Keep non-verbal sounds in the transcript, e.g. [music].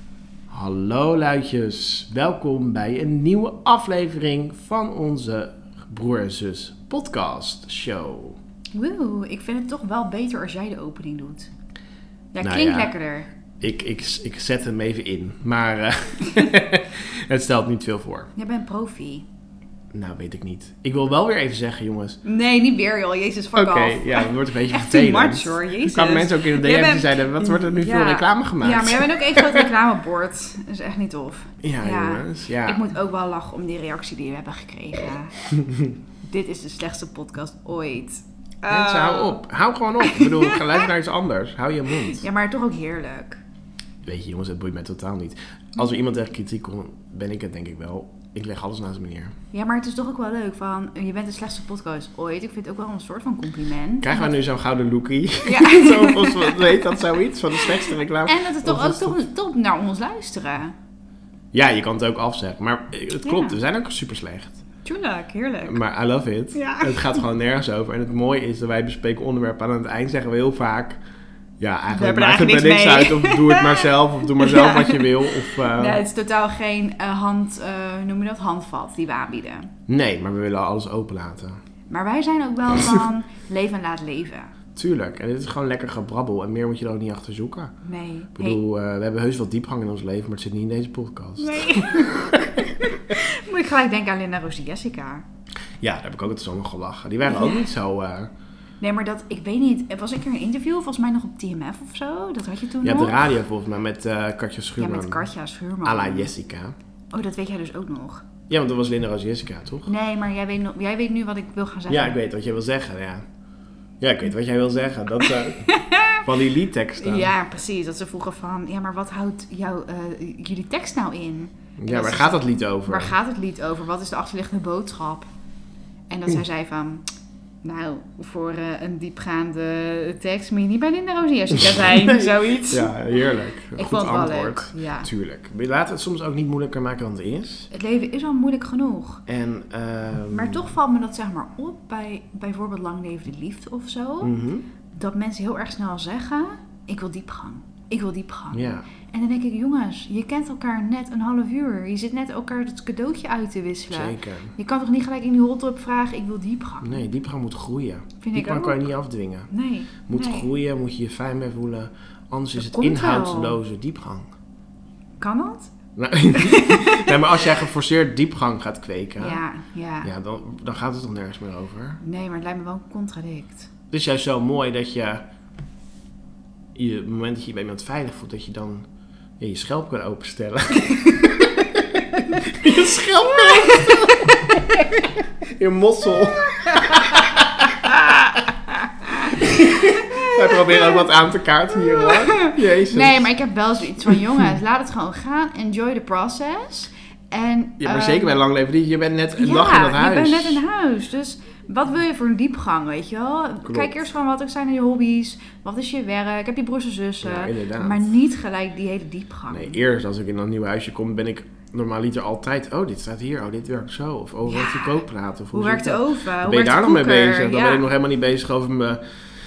Hallo luidjes, welkom bij een nieuwe aflevering van onze Broer en Zus podcast show. Woe, ik vind het toch wel beter als jij de opening doet. Ja, Nou klinkt ja. lekkerder. Ik, ik, ik zet hem even in, maar eh, [laughs] het stelt niet veel voor. Jij bent profi. Nou, weet ik niet. Ik wil wel weer even zeggen, jongens. Nee, niet weer joh. Jezus, fuck Oké, off. ja, het wordt een beetje [laughs] Echt too vervelend. much, hoor. Er Jezus. kwamen mensen ook in de Jij DM die bent- zeiden, wat wordt er nu Ja. voor reclame gemaakt? Ja, maar jij bent ook één groot reclamebord. Dat is echt niet [laughs] tof. Ja, Ja. jongens. Ja. Ik moet ook wel lachen om die reactie die we hebben [laughs] gekregen. Dit is de slechtste podcast ooit. Mensen, Oh. hou op. Hou gewoon op. Ik bedoel, ga luisteren naar iets anders. Hou je mond. Ja, maar toch ook heerlijk. Weet je, jongens, het boeit mij totaal niet. Als er iemand echt kritiek komt, ben ik het denk ik wel. Ik leg alles naast me neer. Ja, maar het is toch ook wel leuk van, eh, je bent de slechtste podcast ooit. Ik vind het ook wel een soort van compliment. Krijgen we nu zo'n gouden lookie? Ja. [laughs] Zo, volgens mij weet dat zoiets van de slechtste reclame. En dat het Of toch ook is toch, toch naar ons luisteren. Ja, je kan het ook afzeggen. Maar eh, het klopt, Ja. we zijn ook super slecht. Tuurlijk, heerlijk. Maar I love it. Ja. Het gaat gewoon nergens over. En het mooie is dat wij bespreken onderwerpen. Aan het eind zeggen we heel vaak... Ja, We eigenlijk hebben maakt er het me niks eigenlijk uit. niks Of doe [laughs] het maar zelf. Of doe maar zelf Ja. wat je wil. Of, eh, Nee, het is totaal geen eh, hand, eh, hoe noem je dat, handvat die we aanbieden. nee, maar we willen alles openlaten. Maar wij zijn ook [laughs] wel van leven en laat leven. Tuurlijk, en dit is gewoon lekker gebrabbel en meer moet je er ook niet achter zoeken. Nee. Ik bedoel, eh, we hebben heus wel diepgang in ons leven, maar het zit niet in deze podcast. Nee. [laughs] nee. Moet ik gelijk denken aan Linda Rosie Jessica. Ja, daar heb ik ook het zomaar gelachen. Die waren ook niet zo. eh, Nee, maar dat, ik weet niet, was ik er een interview, volgens mij nog op TMF of zo? Dat had je toen je hebt de nog? radio volgens mij met eh Katja ja, Schuurman. met Katja Schuurman. à la Jessica. Oh, dat weet jij dus ook nog. Ja, want dat was Linda als Jessica, toch? Nee, maar jij weet, nog, jij weet nu wat ik wil gaan zeggen. Ja, ik weet wat jij wil zeggen, ja. Ja, ik weet wat jij wil zeggen. Dat, eh, [laughs] van die liedteksten. Ja, precies. Dat ze vroegen van, ja, maar wat houdt jouw, eh, jullie tekst nou in? ja, waar is- gaat dat lied over? Waar gaat het lied over? Wat is de achterliggende boodschap? En dat zij zei van... Nou, voor eh, een diepgaande tekst moet je niet bij Linda Rosie Jessica zijn. [laughs] Nee. Zoiets. Ja, heerlijk. Goed ik vond het wel antwoord. leuk. Ja. Tuurlijk. We laten het soms ook niet moeilijker maken dan het is. Het leven is al moeilijk genoeg. En, ehm, Maar toch valt me dat zeg maar op bij bijvoorbeeld Lang Leven de Liefde of zo. mhm. Dat mensen heel erg snel zeggen... Ik wil diepgang. Ik wil diepgang. Ja, En dan denk ik, jongens, je kent elkaar net een half uur. Je zit net elkaar het cadeautje uit te wisselen. zeker. Je kan toch niet gelijk in die hot-up vragen, ik wil diepgang. Nee, diepgang moet groeien. Vind ik diepgang ook. kan je niet afdwingen. Nee. Moet nee. groeien, moet je je fijn bij voelen. Anders is Dat het komt inhoudsloze diepgang. [laughs] Kan dat? Nou, nee, maar als jij geforceerd diepgang gaat kweken, Ja, ja. ja, dan, dan gaat het toch nergens meer over. Nee, maar het lijkt me wel een contradict. Het is juist zo mooi dat je, je op het moment dat je je bij iemand veilig voelt, dat je dan ja, je schelp kan [laughs] openstellen. je schelp kan openstellen. [laughs] je mossel. [laughs] Wij proberen ook wat aan te kaarten hier hoor. Jezus. Nee, maar ik heb wel zoiets [laughs] van, jongens, laat het gewoon gaan. Enjoy the process. En, Ja, maar ehm, zeker bij lang leven niet. Je bent net een ja, dag in dat huis. je bent net in huis. Dus wat wil je voor een diepgang, weet je wel? Kijk eerst gewoon wat ook zijn je hobby's. Wat is je werk? Heb je broers en zussen? Ja, inderdaad. maar niet gelijk die hele diepgang. Nee, eerst als ik in een nieuw huisje kom, ben ik normaliter altijd... Oh, dit staat hier. Oh, dit werkt zo. Of oh, Ja. wat goedkoop praten. Of Hoe zit werkt de dat? oven? Hoe ben je werkt daar de nog mee koeker? bezig? Dan Ja. ben ik nog helemaal niet bezig over mijn, mijn